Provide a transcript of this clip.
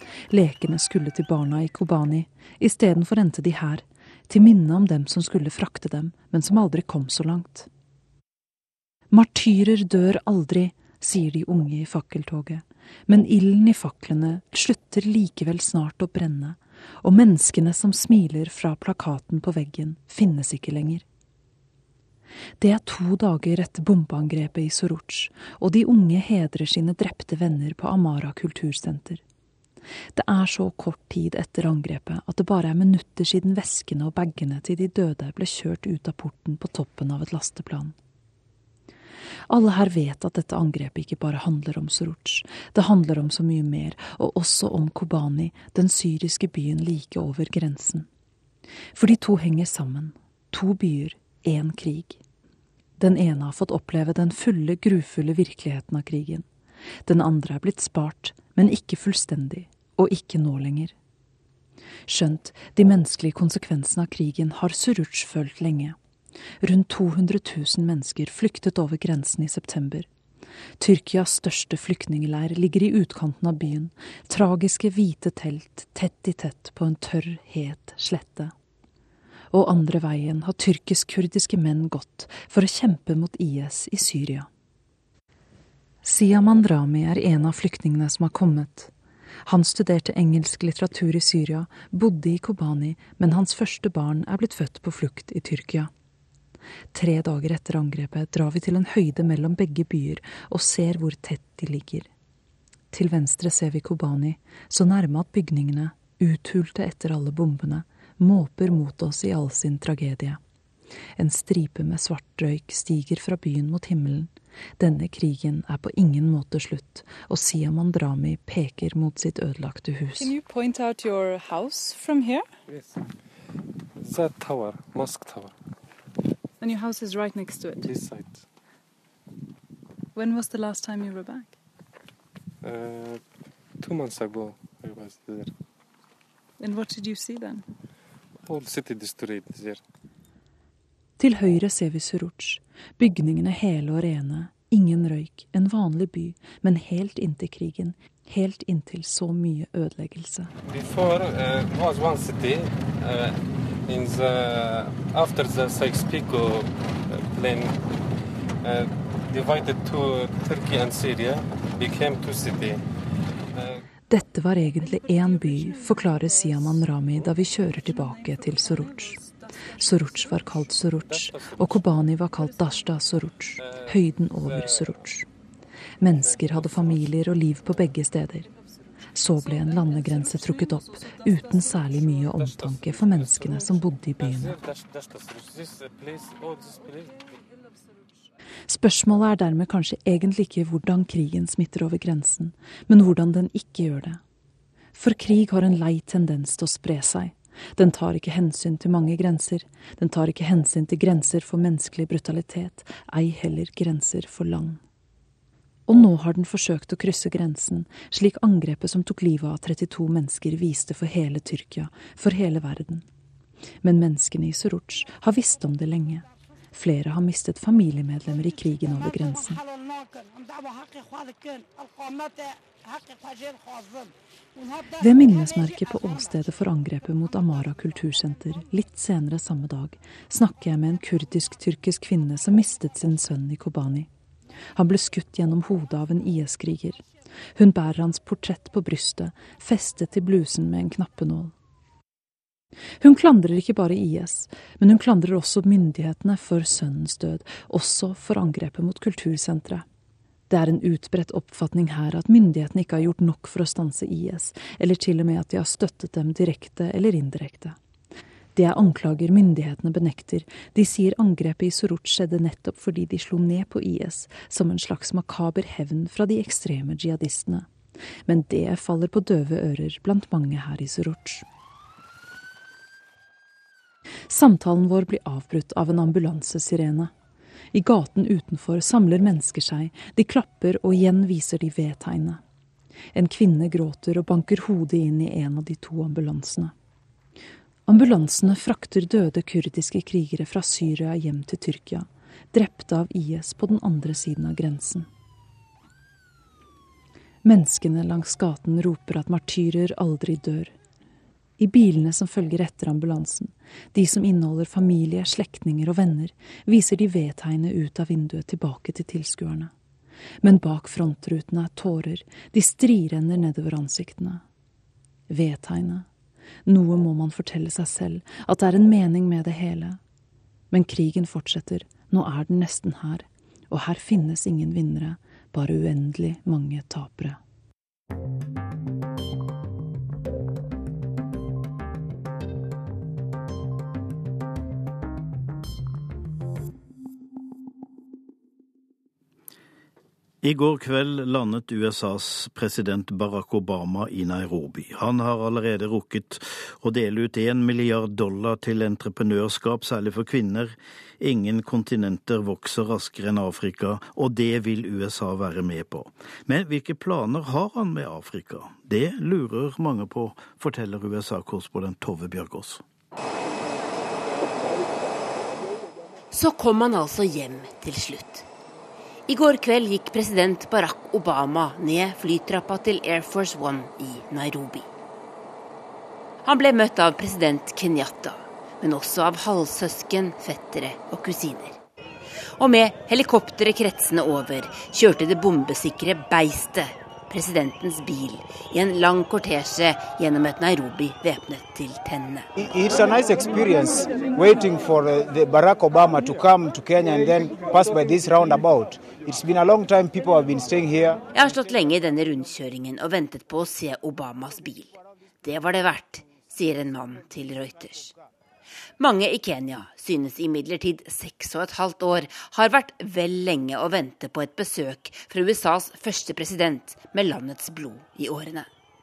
Lekene skulle til barna i Kobani, istedenfor endte de her, til minne om dem som skulle frakte dem, men som aldri kom så langt. Martyrer dør aldri, sier de unge i fakkeltoget, men ilden i faklene slutter likevel snart å brenne, og menneskene som smiler fra plakaten på veggen, finnes ikke lenger. Det er to dager etter bombeangrepet i Soruch, og de unge hedrer sine drepte venner på Amara kultursenter. Det er så kort tid etter angrepet at det bare er minutter siden veskene og bagene til de døde ble kjørt ut av porten på toppen av et lasteplan. Alle her vet at dette angrepet ikke bare handler om Soruc. Det handler om så mye mer, og også om Kobani, den syriske byen like over grensen. For de to henger sammen. To byer, én krig. Den ene har fått oppleve den fulle, grufulle virkeligheten av krigen. Den andre er blitt spart, men ikke fullstendig og ikke nå lenger. Skjønt de menneskelige konsekvensene av krigen har Suruc følt lenge. Rundt 200 000 mennesker flyktet over grensen i september. Tyrkias største flyktningleir ligger i utkanten av byen, tragiske hvite telt tett i tett på en tørr, het slette. Og andre veien har tyrkisk-kurdiske menn gått for å kjempe mot IS i Syria. Siaman Rami er en av flyktningene som har kommet. Han studerte engelsk litteratur i Syria, bodde i Kobani, men hans første barn er blitt født på flukt i Tyrkia. Tre dager etter angrepet drar vi til en høyde mellom begge byer og ser hvor tett de ligger. Til venstre ser vi Kobani, så nærme at bygningene, uthulte etter alle bombene, måper mot oss i all sin tragedie. En stripe med svart røyk stiger fra byen mot himmelen, denne krigen er på ingen måte slutt, og Siam Andrami peker mot sitt ødelagte hus. Kan du point ut your house from Ja. Yes. er tower, mosque tower. And your house is right next to it. This side. When was the last time you were back? Uh, two months ago, I was there. And what did you see then? Whole city destroyed there. Til høyre ser vi Suruc. Bygningene hele og rene. Ingen røyk. En vanlig by, men helt inntil krigen. Helt inntil så mye ødeleggelse. Before uh, was one city. Uh, in the, after the Sykes-Picot plane uh, divided to Turkey and Syria, became two city. Uh, Dette var egentlig én by, forklarer Siaman Rami da vi kjører tilbake til Soruc. Soruc var kalt Soruc, og Kobani var kalt Dashta Soruc, høyden over Soruc. Mennesker hadde familier og liv på begge steder. Så ble en landegrense trukket opp, uten særlig mye omtanke for menneskene som bodde i byene. Spørsmålet er dermed kanskje egentlig ikke hvordan krigen smitter over grensen, men hvordan den ikke gjør det. For krig har en lei tendens til å spre seg. Den tar ikke hensyn til mange grenser. Den tar ikke hensyn til grenser for menneskelig brutalitet, ei heller grenser for land. Og nå har den forsøkt å krysse grensen, slik angrepet som tok livet av 32 mennesker viste for hele Tyrkia, for hele verden. Men menneskene i Suruc har visst om det lenge. Flere har mistet familiemedlemmer i krigen over grensen. Ved minnesmerket på åstedet for angrepet mot Amara kultursenter litt senere samme dag snakker jeg med en kurdisk-tyrkisk kvinne som mistet sin sønn i Kobani. Han ble skutt gjennom hodet av en IS-kriger. Hun bærer hans portrett på brystet, festet til blusen med en knappenål. Hun klandrer ikke bare IS, men hun klandrer også myndighetene for sønnens død, også for angrepet mot kultursenteret. Det er en utbredt oppfatning her at myndighetene ikke har gjort nok for å stanse IS, eller til og med at de har støttet dem direkte eller indirekte. Det er anklager myndighetene benekter. De sier angrepet i Suruc skjedde nettopp fordi de slo ned på IS, som en slags makaber hevn fra de ekstreme jihadistene. Men det faller på døve ører blant mange her i Suruc. Samtalen vår blir avbrutt av en ambulansesirene. I gaten utenfor samler mennesker seg, de klapper og igjen viser de V-tegnet. En kvinne gråter og banker hodet inn i en av de to ambulansene. Ambulansene frakter døde kurdiske krigere fra Syria hjem til Tyrkia, drepte av IS på den andre siden av grensen. Menneskene langs gaten roper at martyrer aldri dør. I bilene som følger etter ambulansen, de som inneholder familie, slektninger og venner, viser de vedtegnet ut av vinduet tilbake til tilskuerne. Men bak frontrutene er tårer, de strirenner nedover ansiktene. Vedtegnet. Noe må man fortelle seg selv, at det er en mening med det hele. Men krigen fortsetter, nå er den nesten her, og her finnes ingen vinnere, bare uendelig mange tapere. I går kveld landet USAs president Barack Obama i Nairobi. Han har allerede rukket å dele ut én milliard dollar til entreprenørskap, særlig for kvinner. Ingen kontinenter vokser raskere enn Afrika, og det vil USA være med på. Men hvilke planer har han med Afrika? Det lurer mange på, forteller USA-korrespondent Tove Bjørgaas. Så kom han altså hjem til slutt. I går kveld gikk president Barack Obama ned flytrappa til Air Force One i Nairobi. Han ble møtt av president Kenyatta, men også av halvsøsken, fettere og kusiner. Og med helikopteret kretsende over kjørte det bombesikre beistet presidentens bil i en lang kortesje gjennom et Nairobi væpnet til tennene. It's a nice experience waiting for uh, Barack Obama to come to Kenya and then pass by this roundabout. It's been a long time people have been staying here. Jeg har stått lenge i denne rundkjøringen og ventet på å se Obamas bil. Det var det verdt, sier en mann til Reuters. Mange i Kenya synes imidlertid seks og et halvt år har vært vel lenge å vente på et besøk fra USAs første president med landets blod i årene.